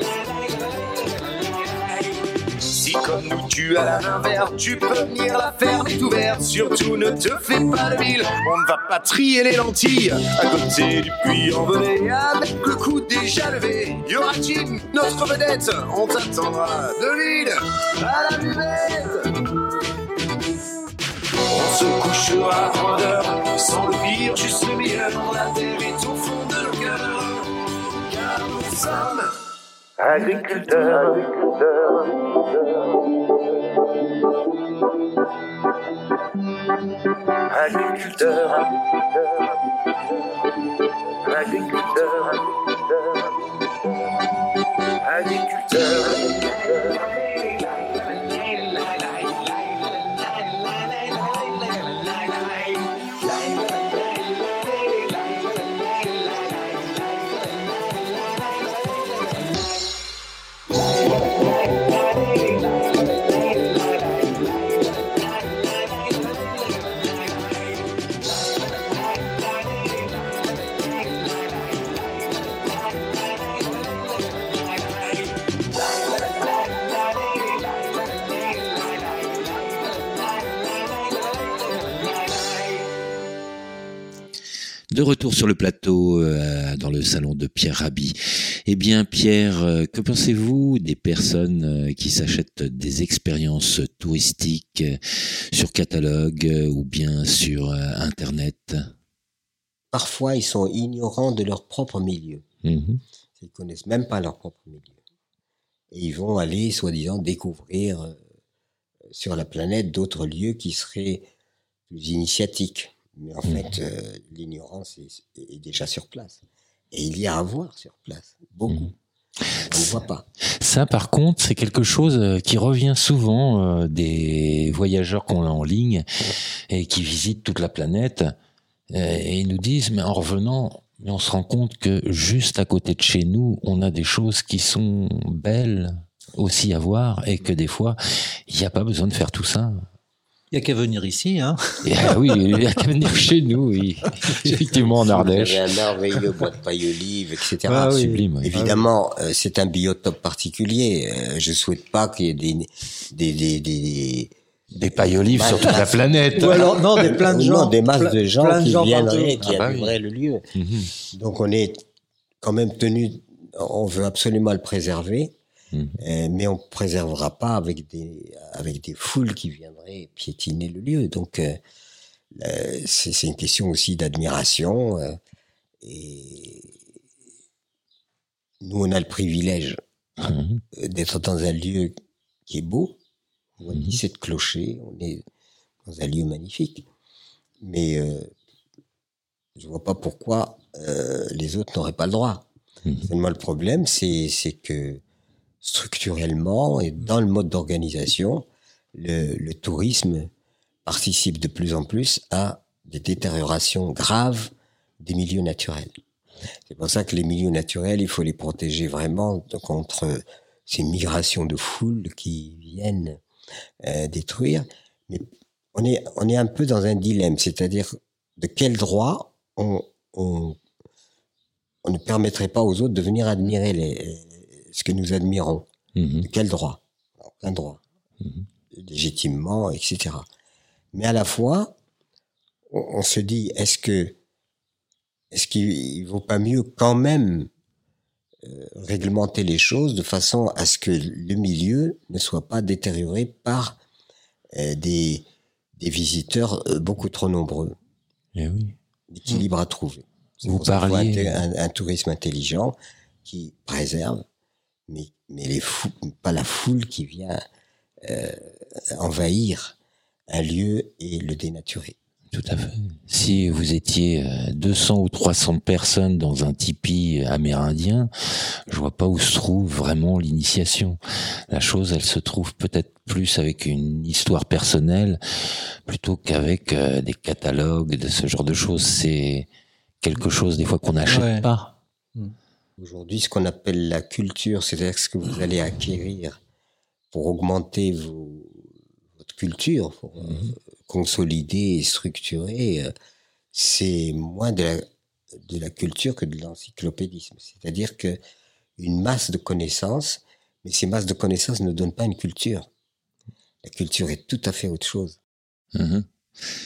Tu as la main verte, tu peux venir la ferme est ouverte. Surtout ne te fais pas de mille, on ne va pas trier les lentilles. À côté du puits en venez, avec le coup déjà levé. Y aura Jim, notre vedette, on t'attendra de l'île à la buvette. On se couchera à point d'heure, sans le pire, juste le meilleur. La terre est au fond de nos cœurs, car nous sommes agriculteurs. Agriculteurs. Agriculteurs. De retour sur le plateau, euh, dans le salon de Pierre Rabhi. Eh bien, Pierre, euh, que pensez-vous des personnes euh, qui s'achètent des expériences touristiques sur catalogue ou bien sur Internet? Parfois, ils sont ignorants de leur propre milieu. Mhm. Ils connaissent même pas leur propre milieu. Et ils vont aller, soi-disant, découvrir sur la planète d'autres lieux qui seraient plus initiatiques. Mais en fait, euh, l'ignorance est, est déjà sur place. Et il y a à voir sur place. Beaucoup. Mhm. On ne voit pas. Ça, par contre, c'est quelque chose euh, qui revient souvent euh, des voyageurs qu'on a en ligne et qui visitent toute la planète. Euh, Et ils nous disent, mais en revenant, mais on se rend compte que juste à côté de chez nous, on a des choses qui sont belles aussi à voir et que des fois, il n'y a pas besoin de faire tout ça. Il n'y a qu'à venir ici. Hein. Et, ah oui, il n'y a qu'à venir chez nous, oui. effectivement en Ardèche. avez un merveilleux bois de paille olive, etc. Ah oui. Sublime, oui. Évidemment, euh, c'est un biotope particulier. Euh, je souhaite pas qu'il y ait des, des, des, des, Des pailles olives sur toute la planète. Ou alors, non, des plein de non, gens. des masses de gens plein qui gens viendraient, qui Ah bah oui. le lieu. Mhm. Donc on est quand même tenu, on veut absolument le préserver, Mhm. euh, mais on préservera pas avec des avec des foules qui viendraient piétiner le lieu. Donc euh, c'est une question aussi d'admiration euh, et nous, on a le privilège Mhm. euh, d'être dans un lieu qui est beau. On voit Mhm. 17 clochers, on est dans un lieu magnifique. Mais euh, je vois pas pourquoi les autres n'auraient pas le droit. Seulement, le problème, c'est c'est que structurellement et dans le mode d'organisation, le, tourisme participe de plus en plus à des détériorations graves des milieux naturels. C'est pour ça que les milieux naturels, il faut les protéger vraiment contre ces migrations de foules qui viennent euh, détruire. Mais on est, on est un peu dans un dilemme, c'est-à-dire de quel droit on, on ne permettrait pas aux autres de venir admirer les, ce que nous admirons. Mhm. De quel droit? Aucun droit. Mhm. Légitimement, etc. Mais à la fois, on, on se dit, est-ce que est-ce qu'il vaut pas mieux quand même euh, réglementer les choses de façon à ce que le milieu ne soit pas détérioré par euh, des, des visiteurs euh, beaucoup trop nombreux Eh oui. L'équilibre à trouver. Vous parliez- un- un tourisme intelligent qui préserve, mais, mais les fou- pas la foule qui vient euh, envahir un lieu et le dénaturer. Tout à fait. Si vous étiez euh, 200 ou 300 personnes dans un tipi amérindien, je vois pas où se trouve vraiment l'initiation. La chose, elle se trouve peut-être plus avec une histoire personnelle plutôt qu'avec euh, des catalogues de ce genre de choses. C'est quelque chose des fois qu'on n'achète Ouais. pas. Aujourd'hui, ce qu'on appelle la culture, c'est-à-dire ce que vous allez acquérir pour augmenter vos- votre culture, pour euh, Mhm. consolider et structurer, euh, c'est moins de la, de la culture que de l'encyclopédisme. C'est-à-dire que une masse de connaissances, mais ces masses de connaissances ne donnent pas une culture. La culture est tout à fait autre chose. Mhm.